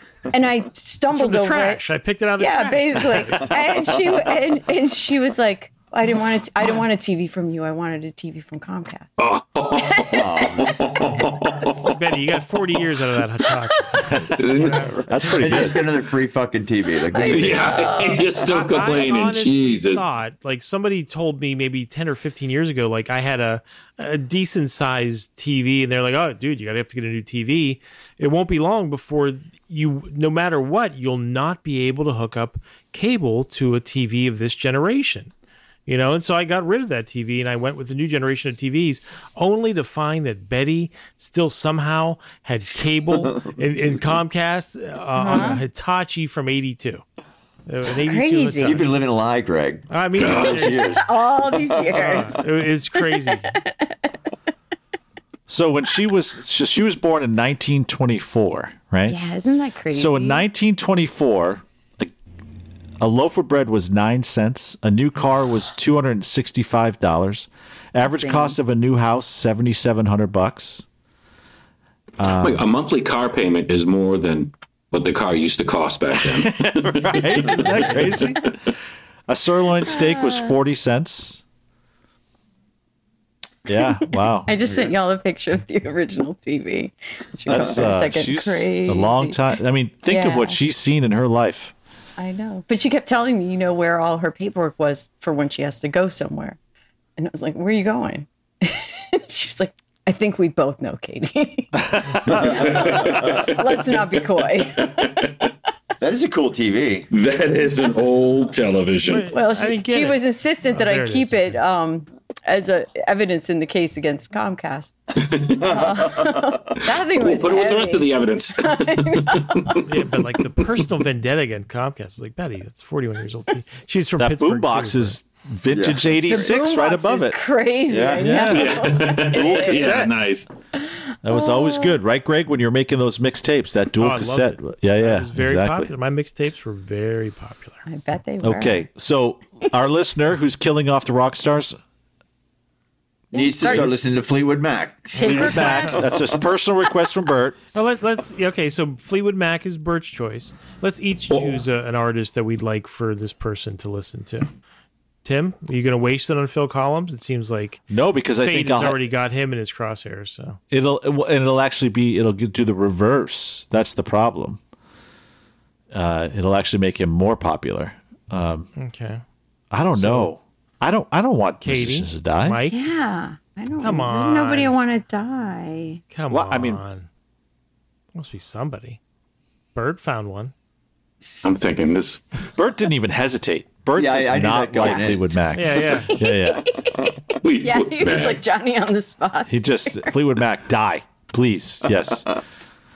And I From stumbled the over trash. it. I picked it out of the yeah, trash. basically. And she and, and she was like, "I didn't want it. I didn't want a TV from you. I wanted a TV from Comcast." Betty, you got 40 years out of that Hitachi. that's pretty And good. just get another free fucking TV. Like, what do you yeah, and you're still I complaining. honestly Jesus. Thought like somebody told me maybe ten or fifteen years ago. Like I had a, a decent sized TV, and they're like, "Oh, dude, you gotta have to get a new TV. It won't be long before you, no matter what, you'll not be able to hook up cable to a TV of this generation." you know. And so I got rid of that TV and I went with the new generation of TVs, only to find that Betty still somehow had cable and, and Comcast uh, on a Hitachi from Uh, '82. Crazy. Uh-huh. You've been living a lie, Greg. I mean, it- Years. all these years. it's crazy. So when she was so she was born in 1924, right? Yeah, isn't that crazy? So in Mm-hmm. 1924, a, a loaf of bread was nine cents. A new car was two hundred and sixty-five dollars. Average cost of a new house seventy-seven hundred bucks. like a monthly car payment is more than what the car used to cost back then. Right? Isn't that crazy? A sirloin steak was Uh. forty cents. Yeah! Wow. I just sent y'all a picture of the original TV. She That's goes, "It's uh, like she's a long time. I mean, think of what Yeah. she's seen in her life. I know, but she kept telling me, you know, where all her paperwork was for when she has to go somewhere, and I was like, "Where are you going?" She's like, "I think we both know, Katie. Let's not be coy." That is a cool TV. that is an old television. Well, I she, didn't get she it. Oh, was insistent that there I it keep is. it um, as a evidence in the case against Comcast. that thing We'll was put it with the rest heavy. of the evidence. Yeah, but like the personal vendetta against Comcast is like Betty. That's 41 years old. She's from That Pittsburgh. boombox too, is vintage '86, Boombox right above is it. Crazy. I know. Yeah. dual yeah, cassette. nice. That was always good, right, Greg? When you're making those mixtapes, that dual Oh, I loved cassette. it. Yeah, yeah, It was very exactly. popular. My mixtapes were very popular. I bet they were. Okay, so our listener who's killing off the rock stars, Needs to start listening to Fleetwood Mac. Take her Mac. class. That's a personal request from Bert. Well, let, let's yeah, okay. So Fleetwood Mac is Bert's choice. Let's each Oh. choose a, an artist that we'd like for this person to listen to. Tim, are you going to waste it on Phil Collins? It seems like No, because I fate think has I'll, already got him in his crosshairs. So it'll it will- and it'll actually be it'll do the reverse. That's the problem. Uh, it'll actually make him more popular. okay, I don't know. I don't. I don't want Katie, musicians to die. Mike, Yeah. I don't Come there's Nobody I on. want to die. come Well, on. I mean- must be somebody. Bert found one. I'm thinking this. Bert didn't even hesitate. Bert Yeah, I- does I knew not that going like in. Fleetwood Mac. Yeah, yeah. yeah, yeah. We Yeah, look he was back. like Johnny on the spot. He just Fleetwood Mac die, please. Yes.